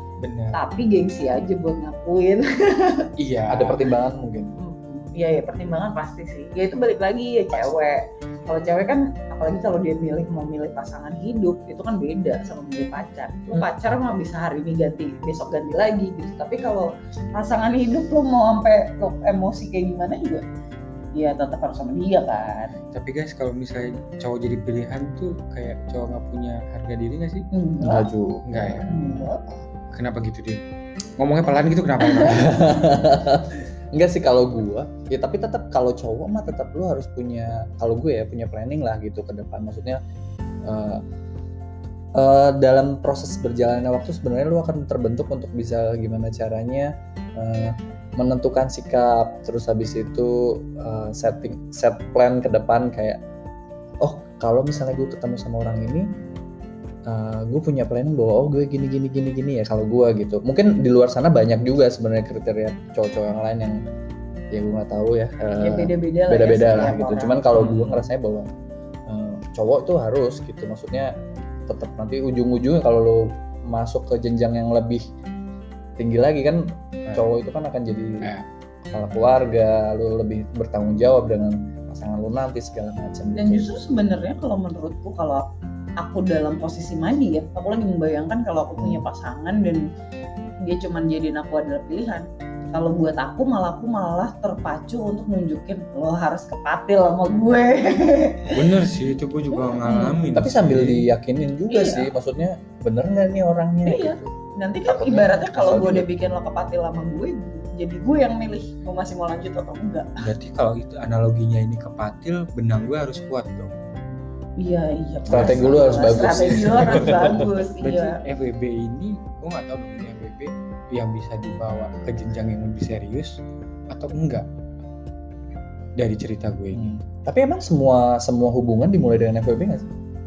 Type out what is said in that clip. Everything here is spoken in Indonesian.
Bener. tapi gengsi aja buat ngakuin Iya. ada pertimbangan mungkin Iya ya pertimbangan pasti sih ya itu balik lagi ya cewek kalau cewek kan apalagi kalau dia milih mau milih pasangan hidup itu kan beda sama milih pacar lo Hmm. pacar mah bisa hari ini ganti besok ganti lagi gitu tapi kalau pasangan hidup lo mau sampai lo emosi kayak gimana juga ya tetap harus sama dia kan Tapi guys kalau misalnya cowok jadi pilihan tuh kayak cowok gak punya harga diri gak sih? Enggak. enggak juga Enggak ya. Enggak. Kenapa gitu dia? Ngomongnya pelan gitu kenapa? Enggak sih kalau gua, ya tapi tetap kalau cowok mah tetap lu harus punya kalau gue ya punya planning lah gitu ke depan. Maksudnya eh, eh, dalam proses berjalannya waktu sebenarnya lu akan terbentuk untuk bisa gimana caranya eh, menentukan sikap terus habis itu eh, setting set plan ke depan kayak oh kalau misalnya gue ketemu sama orang ini gue punya planning bahwa oh gue gini gini gini gini ya kalau gue gitu mungkin di luar sana banyak juga sebenarnya kriteria cowok-cowok yang lain yang ya gue nggak tahu ya ya eh, beda-beda lah beda-beda ya, lah setiap gitu. orang. Cuman kalau Hmm. gue ngerasanya bahwa eh, cowok tuh harus gitu, maksudnya tetap nanti ujung-ujungnya kalau lo masuk ke jenjang yang lebih tinggi lagi kan Hmm. Eh. cowok itu kan akan jadi Eh. kepala keluarga, lo lebih bertanggung jawab dengan pasangan lo nanti segala macam. gitu. dan justru sebenarnya kalau menurutku kalau aku dalam posisi mandi ya aku lagi membayangkan kalau aku punya pasangan dan dia cuman jadiin aku adalah pilihan kalau buat aku malah aku malah terpacu untuk nunjukin lo harus kepatil sama gue bener sih itu gue juga Hmm. ngalamin Tapi sambil sih. diyakinin juga Iya. sih, maksudnya bener nggak nih orangnya? Iya. gitu. nanti kan Takutnya ibaratnya kalau gue kesal juga. udah bikin lo kepatil sama gue jadi gue yang milih gue masih mau lanjut atau enggak berarti kalau itu analoginya ini ke patil benang gue harus kuat dong iya iya Strategi pasti. lu harus bagus. strategi lo harus bagus iya berarti FBB ini gue nggak tahu dong ini FBB yang bisa dibawa ke jenjang yang lebih serius atau enggak dari cerita gue Hmm. ini Tapi emang semua semua hubungan dimulai dengan FWB nggak sih?